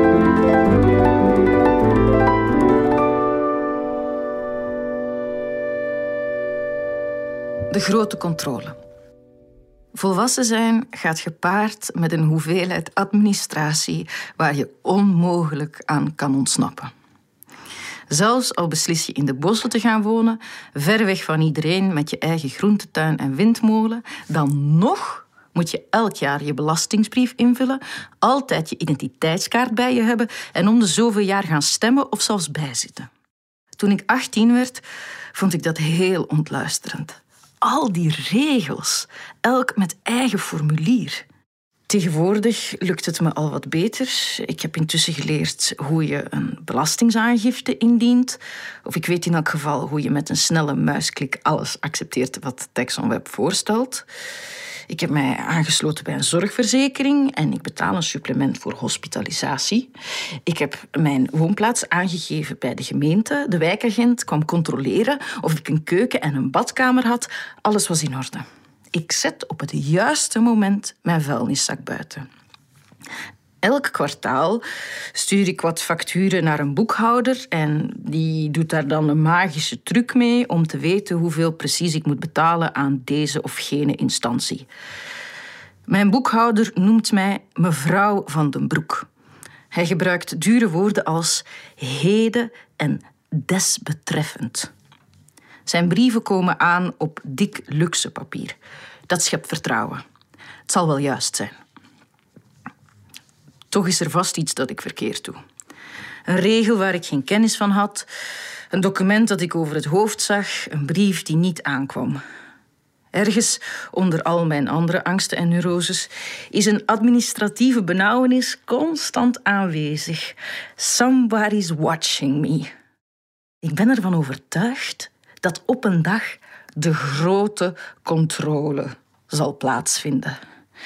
Grote controle. Volwassen zijn gaat gepaard met een hoeveelheid administratie waar je onmogelijk aan kan ontsnappen. Zelfs al beslis je in de bossen te gaan wonen, ver weg van iedereen met je eigen groentetuin en windmolen, dan nog moet je elk jaar je belastingsbrief invullen, altijd je identiteitskaart bij je hebben en om de zoveel jaar gaan stemmen of zelfs bijzitten. Toen ik 18 werd, vond ik dat heel ontluisterend al die regels, elk met eigen formulier. Tegenwoordig lukt het me al wat beter. Ik heb intussen geleerd hoe je een belastingsaangifte indient. Of ik weet in elk geval hoe je met een snelle muisklik alles accepteert wat TaxonWeb voorstelt. Ik heb mij aangesloten bij een zorgverzekering en ik betaal een supplement voor hospitalisatie. Ik heb mijn woonplaats aangegeven bij de gemeente. De wijkagent kwam controleren of ik een keuken en een badkamer had. Alles was in orde. Ik zet op het juiste moment mijn vuilniszak buiten. Elk kwartaal stuur ik wat facturen naar een boekhouder en die doet daar dan een magische truc mee om te weten hoeveel precies ik moet betalen aan deze of gene instantie. Mijn boekhouder noemt mij mevrouw van den Broek. Hij gebruikt dure woorden als heden en desbetreffend. Zijn brieven komen aan op dik luxe papier. Dat schept vertrouwen. Het zal wel juist zijn. Toch is er vast iets dat ik verkeerd doe. Een regel waar ik geen kennis van had, een document dat ik over het hoofd zag, een brief die niet aankwam. Ergens onder al mijn andere angsten en neuroses is een administratieve benauwenis constant aanwezig. Somebody's watching me. Ik ben ervan overtuigd dat op een dag de grote controle zal plaatsvinden.